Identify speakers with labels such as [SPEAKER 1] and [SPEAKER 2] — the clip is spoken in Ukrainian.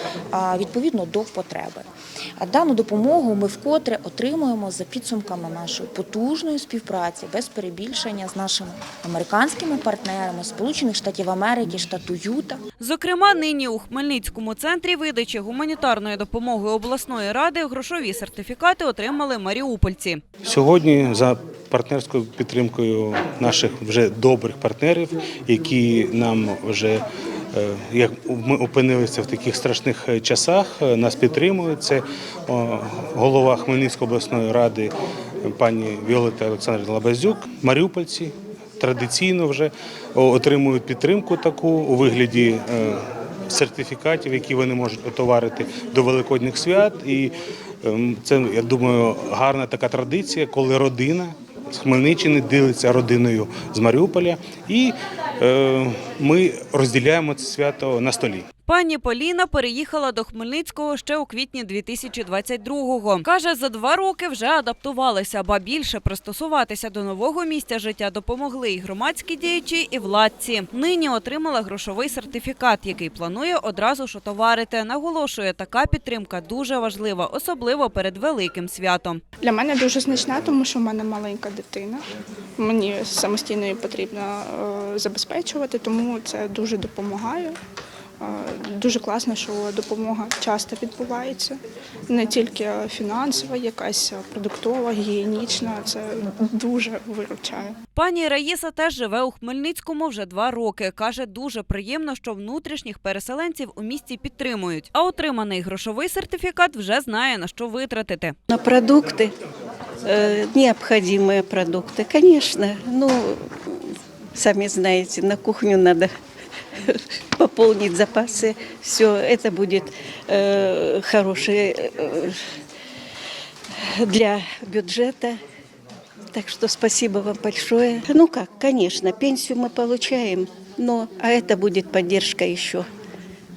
[SPEAKER 1] відповідно до потреби. Дану допомогу ми вкотре отримуємо за підсумками нашої потужної співпраці без перебільшення з нашими американськими партнерами Сполучених Штатів Америки, штату Юта.
[SPEAKER 2] Зокрема, нині у Хмельницькому центрі видачі гуманітарної допомоги обласної ради грошові сертифікати отримали маріупольці.
[SPEAKER 3] Сьогодні за партнерською підтримкою наших вже добрих партнерів, які нам вже е, як ми опинилися в таких страшних часах, е, нас підтримують. Це голова Хмельницької обласної ради е, пані Віолета Олександрівна Лабазюк, маріупольці. Традиційно вже отримують підтримку таку у вигляді сертифікатів, які вони можуть отоварити до великодніх свят. І це, я думаю, гарна така традиція, коли родина з Хмельниччини ділиться родиною з Маріуполя, і е, ми розділяємо це свято на столі.
[SPEAKER 2] Пані Поліна переїхала до Хмельницького ще у квітні 2022-го. Каже, за два роки вже адаптувалися, ба більше пристосуватися до нового місця життя допомогли і громадські діячі, і владці. Нині отримала грошовий сертифікат, який планує одразу ж отоварити. Наголошує, така підтримка дуже важлива, особливо перед великим святом.
[SPEAKER 4] Для мене дуже значна, тому що в мене маленька дитина. Мені самостійно її потрібно е, забезпечувати, тому це дуже допомагає. Дуже класно, що допомога часто відбувається, не тільки фінансова, якась продуктова, гігієнічна. Це дуже виручає.
[SPEAKER 2] Пані Раїса теж живе у Хмельницькому вже два роки. каже, дуже приємно, що внутрішніх переселенців у місті підтримують. А отриманий грошовий сертифікат вже знає на що витратити.
[SPEAKER 5] На продукти е, необхідні продукти, звісно. Ну самі знаєте, на кухню треба. пополнить запасы. Все это будет э, хорошее э, для бюджета. Так что спасибо вам большое. Ну как, конечно, пенсию мы получаем, но а это будет поддержка еще